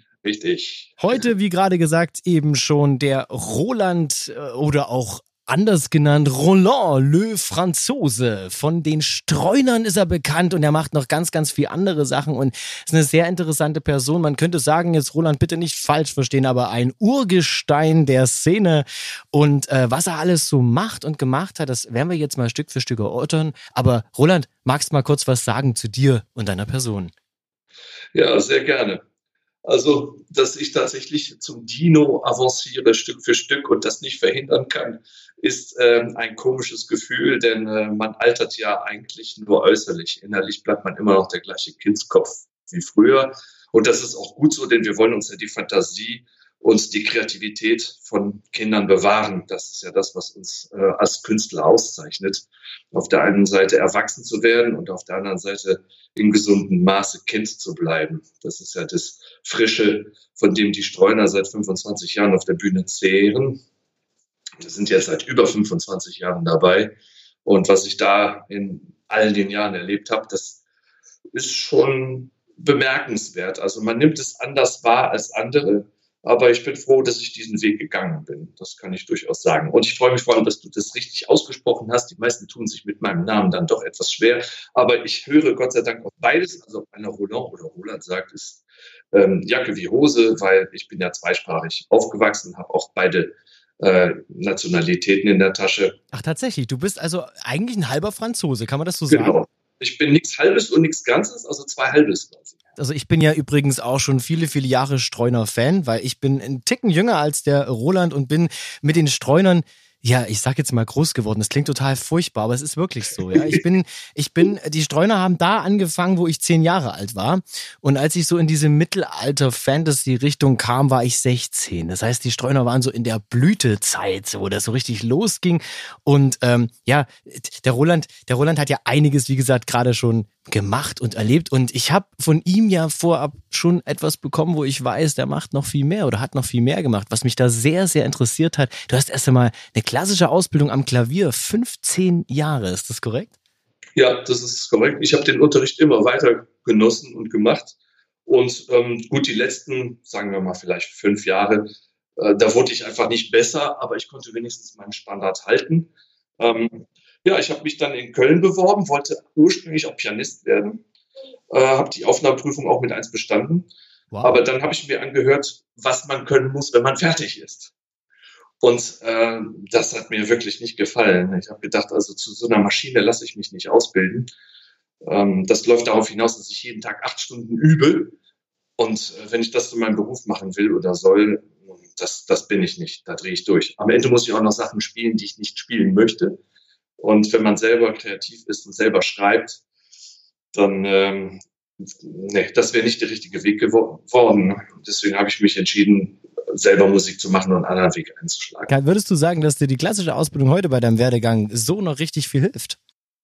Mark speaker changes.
Speaker 1: Richtig.
Speaker 2: Heute, wie gerade gesagt, eben schon der Roland äh, oder auch anders genannt Roland Le Franzose. Von den Streunern ist er bekannt und er macht noch ganz, ganz viel andere Sachen und ist eine sehr interessante Person. Man könnte sagen, jetzt Roland bitte nicht falsch verstehen, aber ein Urgestein der Szene und äh, was er alles so macht und gemacht hat, das werden wir jetzt mal Stück für Stück erörtern. Aber Roland, magst du mal kurz was sagen zu dir und deiner Person?
Speaker 1: Ja, sehr gerne. Also, dass ich tatsächlich zum Dino avanciere Stück für Stück und das nicht verhindern kann, ist ähm, ein komisches Gefühl, denn äh, man altert ja eigentlich nur äußerlich. Innerlich bleibt man immer noch der gleiche Kindskopf wie früher. Und das ist auch gut so, denn wir wollen uns ja die Fantasie und die Kreativität von Kindern bewahren. Das ist ja das, was uns äh, als Künstler auszeichnet. Auf der einen Seite erwachsen zu werden und auf der anderen Seite im gesunden Maße Kind zu bleiben. Das ist ja das Frische, von dem die Streuner seit 25 Jahren auf der Bühne zehren. Wir sind jetzt seit über 25 Jahren dabei. Und was ich da in all den Jahren erlebt habe, das ist schon bemerkenswert. Also man nimmt es anders wahr als andere. Aber ich bin froh, dass ich diesen Weg gegangen bin. Das kann ich durchaus sagen. Und ich freue mich vor allem, dass du das richtig ausgesprochen hast. Die meisten tun sich mit meinem Namen dann doch etwas schwer. Aber ich höre Gott sei Dank auf beides. Also ob einer Roland oder Roland sagt, ist ähm, Jacke wie Hose, weil ich bin ja zweisprachig aufgewachsen, habe auch beide äh, Nationalitäten in der Tasche.
Speaker 2: Ach tatsächlich, du bist also eigentlich ein halber Franzose, kann man das so sagen? Genau.
Speaker 1: Ich bin nichts Halbes und nichts Ganzes, also zwei Halbes quasi.
Speaker 2: Also ich bin ja übrigens auch schon viele, viele Jahre Streuner-Fan, weil ich bin ein Ticken jünger als der Roland und bin mit den Streunern ja, ich sag jetzt mal groß geworden. Das klingt total furchtbar, aber es ist wirklich so. Ja, ich bin, ich bin, die Streuner haben da angefangen, wo ich zehn Jahre alt war. Und als ich so in diese Mittelalter-Fantasy-Richtung kam, war ich 16. Das heißt, die Streuner waren so in der Blütezeit, wo das so richtig losging. Und ähm, ja, der Roland, der Roland hat ja einiges, wie gesagt, gerade schon gemacht und erlebt. Und ich habe von ihm ja vorab schon etwas bekommen, wo ich weiß, der macht noch viel mehr oder hat noch viel mehr gemacht, was mich da sehr, sehr interessiert hat. Du hast erst einmal eine klassische Ausbildung am Klavier, 15 Jahre, ist das korrekt?
Speaker 1: Ja, das ist korrekt. Ich habe den Unterricht immer weiter genossen und gemacht. Und ähm, gut, die letzten, sagen wir mal, vielleicht fünf Jahre, äh, da wurde ich einfach nicht besser, aber ich konnte wenigstens meinen Standard halten. Ähm, ja, ich habe mich dann in Köln beworben, wollte ursprünglich auch Pianist werden, äh, habe die Aufnahmeprüfung auch mit eins bestanden. Wow. Aber dann habe ich mir angehört, was man können muss, wenn man fertig ist. Und äh, das hat mir wirklich nicht gefallen. Ich habe gedacht, also zu so einer Maschine lasse ich mich nicht ausbilden. Ähm, das läuft darauf hinaus, dass ich jeden Tag acht Stunden übe. Und äh, wenn ich das zu meinem Beruf machen will oder soll, das, das bin ich nicht. Da drehe ich durch. Am Ende muss ich auch noch Sachen spielen, die ich nicht spielen möchte. Und wenn man selber kreativ ist und selber schreibt, dann ähm, nee, das wäre nicht der richtige Weg geworden. Deswegen habe ich mich entschieden, selber Musik zu machen und einen anderen Weg einzuschlagen.
Speaker 2: Würdest du sagen, dass dir die klassische Ausbildung heute bei deinem Werdegang so noch richtig viel hilft?